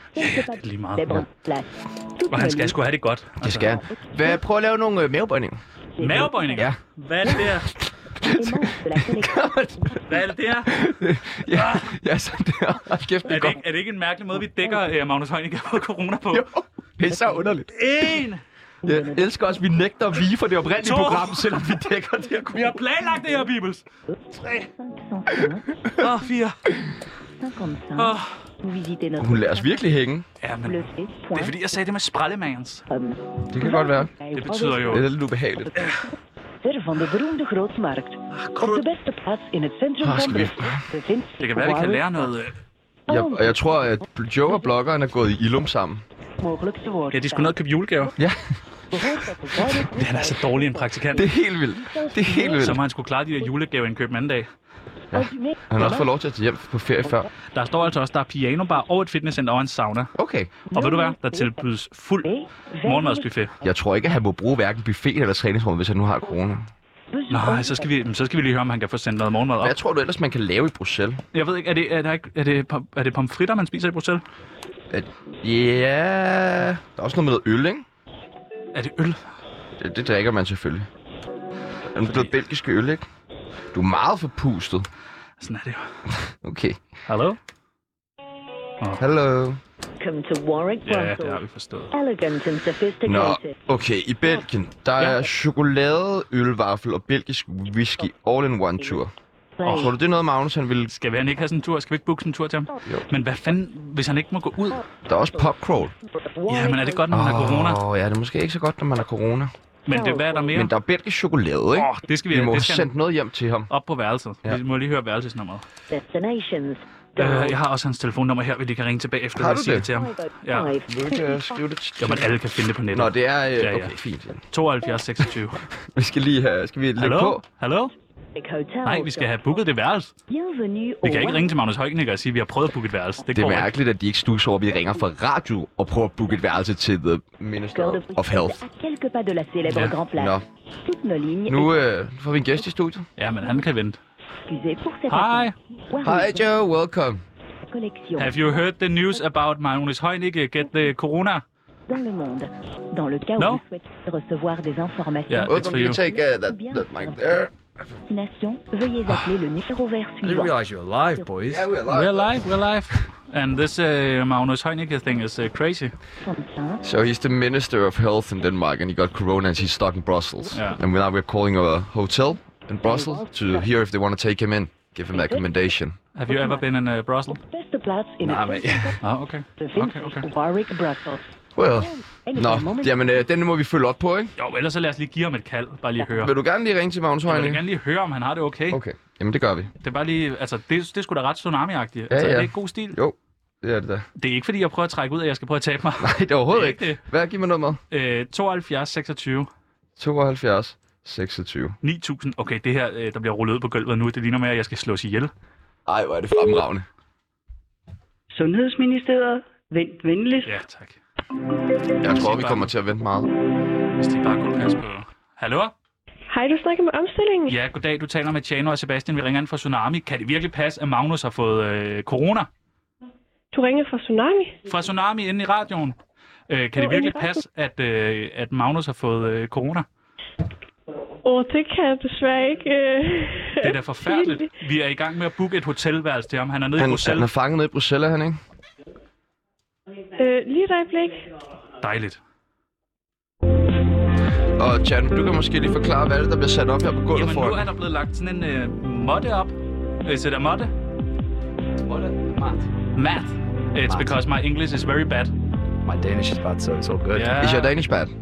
det er lige meget. Og han skal sgu have det godt. Altså, Det skal han. Hvad, prøv at lave nogle øh, mavebøjninger. Mavebøjninger? Ja. Hvad er det der? Hvad er det der? ja, ja, så det er hold kæft, det er Er det godt. ikke, er det ikke en mærkelig måde, vi dækker øh, Magnus Heunicke på corona på? Jo, det er så underligt. En! Jeg elsker også, at vi nægter at vige for det oprindelige To. program, selvom vi dækker det her Vi har planlagt det her, Bibels! Åh, oh, fire. Åh. Oh. Hun lader os virkelig hænge. Ja, men det er fordi, jeg sagde det med sprallemangens. Det kan godt være. Det betyder jo... Det er lidt ubehageligt. Ver van de beroemde grootmarkt. Ah, Op de beste plaats in het centrum Ah, van skal vi- Brussel bevindt zich Det kan være, vi kan Warwick lære noget... øh. Jeg, og jeg tror, at Joe og bloggeren er gået i Ilum sammen. mogelijk te Ja, worden. de skulle ned og købe julegaver. Ja, Behoort dat de Warwick Han er så dårlig en praktikant. det er helt vildt. Det er helt Så vildt. må han skulle klare de der julegaveindkøb en anden dag. Han har også fået lov til at tage hjem på ferie før. Der står altså også, der er pianobar og et fitnesscenter og en sauna. Okay. Og ved du hvad? Der tilbydes fuld morgenmadsbuffet. Jeg tror ikke, at han må bruge hverken buffeten eller træningsrummet, hvis han nu har corona. Nej, så skal, vi, men så skal vi lige høre, om han kan få sendt noget morgenmad op. Hvad tror du ellers, man kan lave i Bruxelles? Jeg ved ikke, er det, er, der ikke, er det, pom- er det pomfritter, man spiser i Bruxelles? At, ja... Der er også noget med noget øl, ikke? Er det øl? Det, det drikker man selvfølgelig. Er du blevet belgisk øl, ikke? Du er meget forpustet. Sådan er det jo. Okay. Hallo? Hallo. Welcome to Warwick Ja, det har Brussels. vi forstået. Elegant and Nå, sophisticated. okay. I Belgien, der er chokolade, ølvaffel og belgisk whisky all in one tur. Place. Tror du, det er noget, Magnus han ville... Skal vi- han ikke have sådan en tur? Skal vi ikke booke sådan en tur til ham? Jo. Men hvad fanden, hvis han ikke må gå ud? Der er også popcrawl. Ja, men er det godt, når man har corona? Åh, ja, det er måske ikke så godt, når man har corona. Men det, hvad er der mere? Men der er belgisk chokolade, ikke? Åh, det skal vi, Vi må det have skal han sendt noget hjem til ham. op på værelset. Ja. Vi må lige høre værelsesnummeret. Destinations. Øh, jeg har også hans telefonnummer her, vi lige kan ringe tilbage efter, Har når jeg du siger det? det til ham. Ja. Vil du ikke øh, skrive det til... Jo, men alle kan finde det på nettet. Nå, det er... Ja, Øh, ja. okay, fint. 72 26. Vi skal lige have... Skal vi lægge Hallo? på? Hallo? Hotel. Nej, vi skal have booket det værelse. Bienvenue Vi kan ikke ringe til Magnus Højknikker og sige, at vi har prøvet at booke et værelse. Det, Det er går mærkeligt, at de ikke stus over, at vi ringer fra radio og prøver at booke et værelse til The Minister of Health. À quelques pas de la célèbre Ja. Grand Place. Nå, Toutes nos lignes euh, nu øh, får vi en gæst i studiet. ikke. Ja, men han kan vente. Excusez pour cette Hi. attention. Warwick Hi Joe, welcome. Collection Have you heard the news about Magnus Heunicke get the corona? dans le monde. Dans le cas où No. vous souhaitez recevoir des informations Yeah. It's Welcome. for Can you you. take uh, that, that mic there? destination, veuillez appeler le numéro vert I didn't suivant. realize you were alive, boys. Yeah, we're live. We're live, we're live. And this uh, Magnus Heunicke thing is uh, crazy. 35. So he's the minister of health in Denmark, and he got corona, and he's stuck in Brussels. Yeah. And now we're calling a hotel in Brussels to hear if they want to take him in, give him recommendation. Have you ever been in uh, Brussels? Beste plaats in Nah, het mate. centrum Ah, okay. bevindt Okay, okay. zich Warwick Brussels. Well. En Nå, op dit moment jamen øh, den må vi følge op på, ikke? Jo, ellers så lad os lige give ham et kald, bare lige høre. Vil du gerne lige ringe til Magnus Jeg vil Heunicke? gerne lige høre, om han har det okay. Okay, jamen det gør vi. Det er bare lige, altså, det, det er sgu da ret tsunami-agtigt. Ja, altså, ja. er det ikke god stil? Jo, det er det da. Det er ikke, fordi jeg prøver at trække ud, at jeg skal prøve at tabe mig. Nej, det er overhovedet Det er ikke. Hvad giver mig nummeret? Øh, 72, 26, 72 26. 9000. Okay, det her, øh, der bliver rullet ud på gulvet nu, det ligner mere, at jeg skal slås ihjel. Ej, hvor er det fremragende. Sundhedsministeriet, vent venligst. Ja, tak. Jeg tror, vi kommer til at vente meget. Hvis de bare kunne passe på. Hallo? Hej, du snakker med omstillingen. Ja, goddag. Du taler med Tjano og Sebastian. Vi ringer ind fra Tsunami. Kan det virkelig passe, at Magnus har fået øh, corona? Du ringer fra Tsunami. Fra Tsunami inde i radioen. Øh, kan det Nå, virkelig inde i passe, at, øh, at Magnus har fået øh, corona? Åh, det kan jeg desværre ikke. øh, Det er da forfærdeligt. Vi er i gang med at booke et hotelværelse til ham. Han er nede Han, i han er Bruxelles. fanget nede i Bruxelles, er han ikke? øh, lige et øjeblik. Dejligt. Og Jan, du kan måske lige forklare, hvad det er, der bliver sat op her på gulvet Jamen, for nu er der blevet lagt sådan en øh, måtte op. Is it a måtte? Måtte? Mat. Mat. It's Mat. because my English is very bad. My Danish is bad, so it's all good. Yeah. Øh, Is your Danish bad?